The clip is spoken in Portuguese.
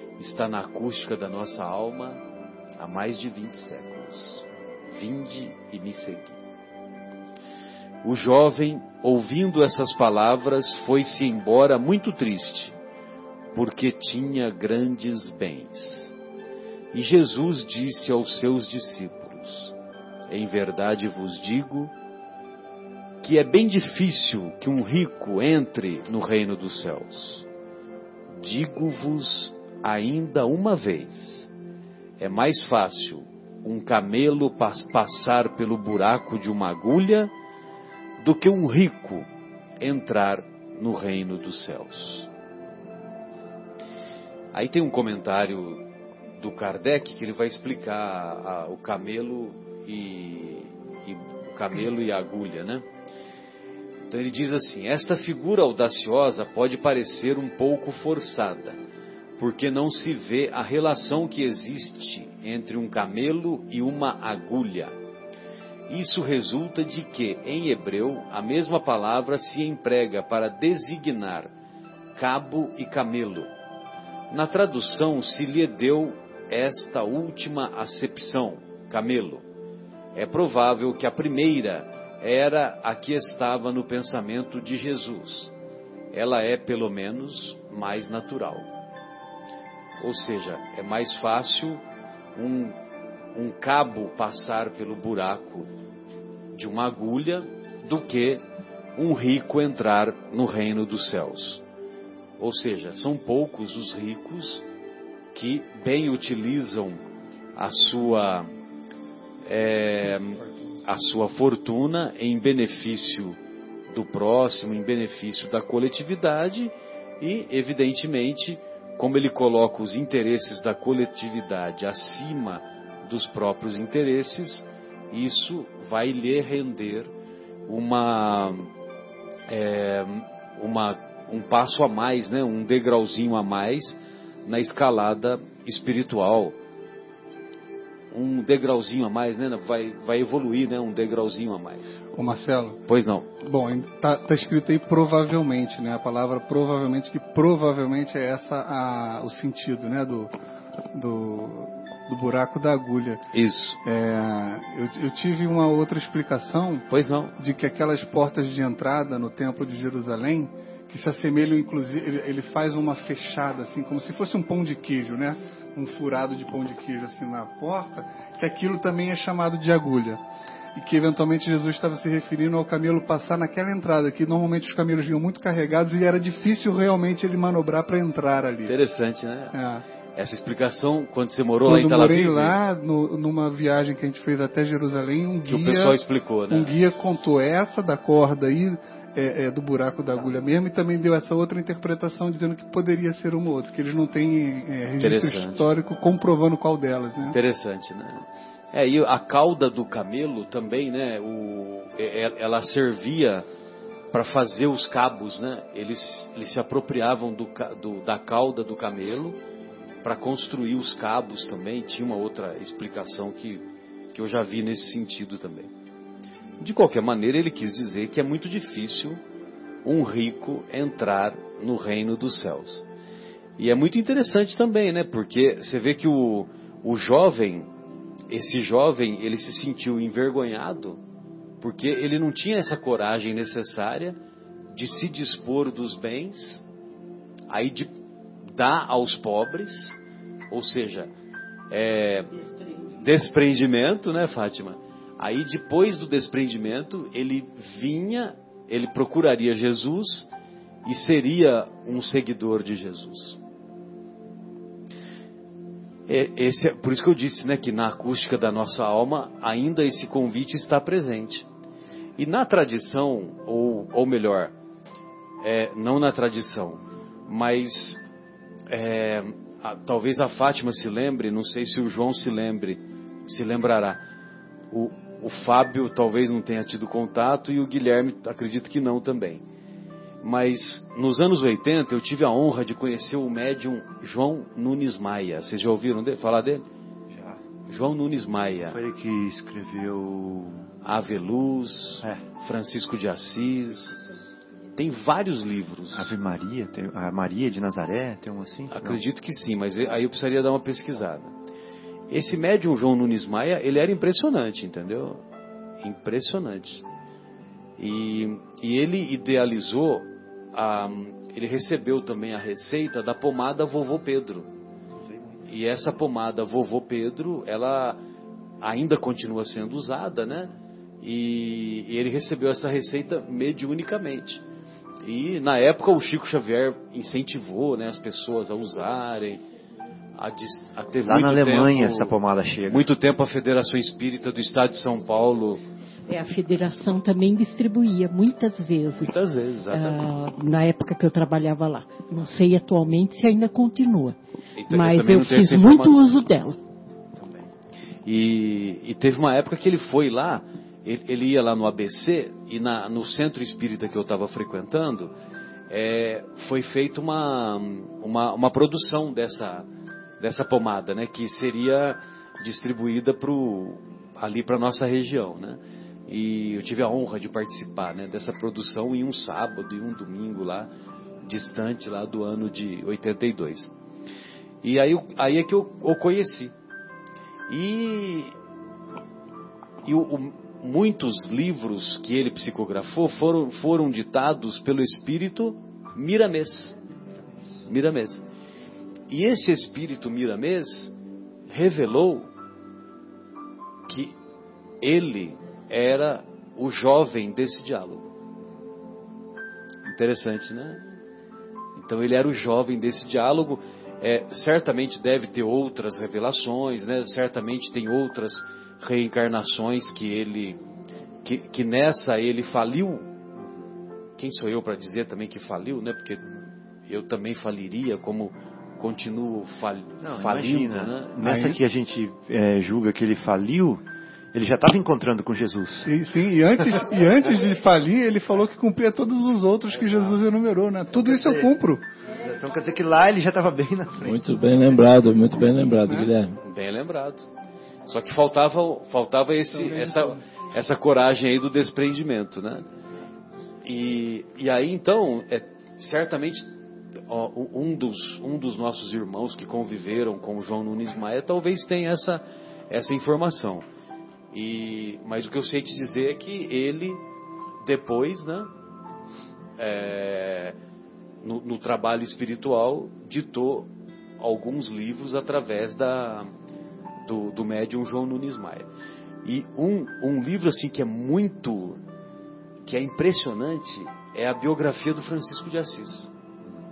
está na acústica da nossa alma há mais de 20 séculos. Vinde e me segui. O jovem, ouvindo essas palavras, foi-se embora muito triste, porque tinha grandes bens. E Jesus disse aos seus discípulos: Em verdade vos digo que é bem difícil que um rico entre no reino dos céus. Digo-vos ainda uma vez: é mais fácil um camelo passar pelo buraco de uma agulha do que um rico entrar no reino dos céus. Aí tem um comentário do Kardec que ele vai explicar a, o camelo e, e, o camelo e a agulha, né? Então ele diz assim: esta figura audaciosa pode parecer um pouco forçada, porque não se vê a relação que existe entre um camelo e uma agulha. Isso resulta de que, em hebreu, a mesma palavra se emprega para designar cabo e camelo. Na tradução se lhe deu esta última acepção, camelo. É provável que a primeira era a que estava no pensamento de Jesus. Ela é, pelo menos, mais natural. Ou seja, é mais fácil um, um cabo passar pelo buraco de uma agulha do que um rico entrar no reino dos céus. Ou seja, são poucos os ricos que bem utilizam a sua é, a sua fortuna em benefício do próximo, em benefício da coletividade e, evidentemente, como ele coloca os interesses da coletividade acima dos próprios interesses, isso vai lhe render uma, é, uma, um passo a mais, né, um degrauzinho a mais na escalada espiritual. Um degrauzinho a mais, né? Vai, vai evoluir, né? Um degrauzinho a mais. Ô Marcelo. Pois não. Bom, tá, tá escrito aí provavelmente, né? A palavra provavelmente, que provavelmente é essa a, o sentido, né? Do, do, do buraco da agulha. Isso. É, eu, eu, tive uma outra explicação. Pois não. De que aquelas portas de entrada no Templo de Jerusalém, que se assemelham, inclusive, ele, ele faz uma fechada, assim, como se fosse um pão de queijo, né? Um furado de pão de queijo, assim, na porta, que aquilo também é chamado de agulha. E que eventualmente Jesus estava se referindo ao camelo passar naquela entrada, que normalmente os camelos vinham muito carregados e era difícil realmente ele manobrar para entrar ali. Interessante, né? É. Essa explicação, quando você morou quando lá em Tel Aviv? Eu morei lá, no, numa viagem que a gente fez até Jerusalém, um que guia... o pessoal explicou, né? Um guia contou essa da corda aí, é, é, do buraco da agulha mesmo, e também deu essa outra interpretação dizendo que poderia ser uma ou outra, que eles não têm é, registro histórico comprovando qual delas, né? Interessante, né? É, e a cauda do camelo também, né? O, ela servia para fazer os cabos, né? Eles, eles se apropriavam do, do, da cauda do camelo para construir os cabos também. Tinha uma outra explicação que, que eu já vi nesse sentido também. De qualquer maneira, ele quis dizer que é muito difícil um rico entrar no reino dos céus. E é muito interessante também, né? Porque você vê que o, o jovem, esse jovem, ele se sentiu envergonhado porque ele não tinha essa coragem necessária de se dispor dos bens, aí de dar aos pobres, ou seja, é, desprendimento, né, Fátima? Aí depois do desprendimento, ele vinha, ele procuraria Jesus e seria um seguidor de Jesus. É, é, por isso que eu disse né, que na acústica da nossa alma ainda esse convite está presente. E na tradição, ou, ou melhor, é, não na tradição, mas é, a, talvez a Fátima se lembre, não sei se o João se lembre, se lembrará. O, o Fábio talvez não tenha tido contato e o Guilherme acredito que não também. Mas nos anos 80 eu tive a honra de conhecer o médium João Nunes Maia. Vocês já ouviram dele, falar dele? Já. João Nunes Maia. Foi ele que escreveu Ave Luz, é. Francisco de Assis. Tem vários livros. Ave Maria, tem, a Maria de Nazaré, tem um assim? Acredito não. que sim, mas aí eu precisaria dar uma pesquisada. Esse médium João Nunes Maia, ele era impressionante, entendeu? Impressionante. E, e ele idealizou, a, ele recebeu também a receita da pomada Vovô Pedro. E essa pomada Vovô Pedro, ela ainda continua sendo usada, né? E, e ele recebeu essa receita mediunicamente. E na época o Chico Xavier incentivou né, as pessoas a usarem, a, a ter Lá muito na Alemanha tempo, essa pomada chega. muito tempo a Federação Espírita do Estado de São Paulo, É, a federação também distribuía muitas vezes. muitas vezes, exatamente. ah, na época que eu trabalhava lá. Não sei atualmente se ainda continua. Então, mas eu tenho fiz muito uso dela. E, e teve uma época que ele foi lá, ele, ele ia lá no ABC e na- no centro espírita que eu estava frequentando, é, foi feita uma, uma, uma produção dessa, dessa pomada, né, que seria distribuída pro, ali para nossa região, né? E eu tive a honra de participar né, dessa produção em um sábado e um domingo lá, distante lá do ano de 82. E aí, aí é que eu o conheci. E, e o- o- muitos livros que ele psicografou foram, foram ditados pelo espírito Miramês. Miramês. E esse espírito Miramês revelou que ele era o jovem desse diálogo. Interessante, né? Então ele era o jovem desse diálogo. É, certamente deve ter outras revelações, né? Certamente tem outras reencarnações que ele, que, que nessa ele faliu. Quem sou eu para dizer também que faliu, né? Porque eu também faliria, como continuo fal, Não, falindo, imagina, né? nessa Aí- que a gente é, julga que ele faliu, ele já estava encontrando com Jesus. E, sim, e antes, e antes de falir, ele falou que cumpria todos os outros que Jesus enumerou, né? Tudo isso eu cumpro. Então quer dizer que lá ele já estava bem na frente. Muito bem lembrado, muito bem lembrado, Guilherme. Bem lembrado. Só que faltava, faltava esse, essa, essa coragem aí do desprendimento, né? E, e aí então, é, certamente um, dos, um dos nossos irmãos que conviveram com o João Nunes Maia talvez tenha essa, essa informação. E, mas o que eu sei te dizer é que ele depois, né? é, no, no trabalho espiritual, ditou alguns livros através da, do, do médium João Nunes Maia. E um, um livro assim que é muito, que é impressionante, é a biografia do Francisco de Assis.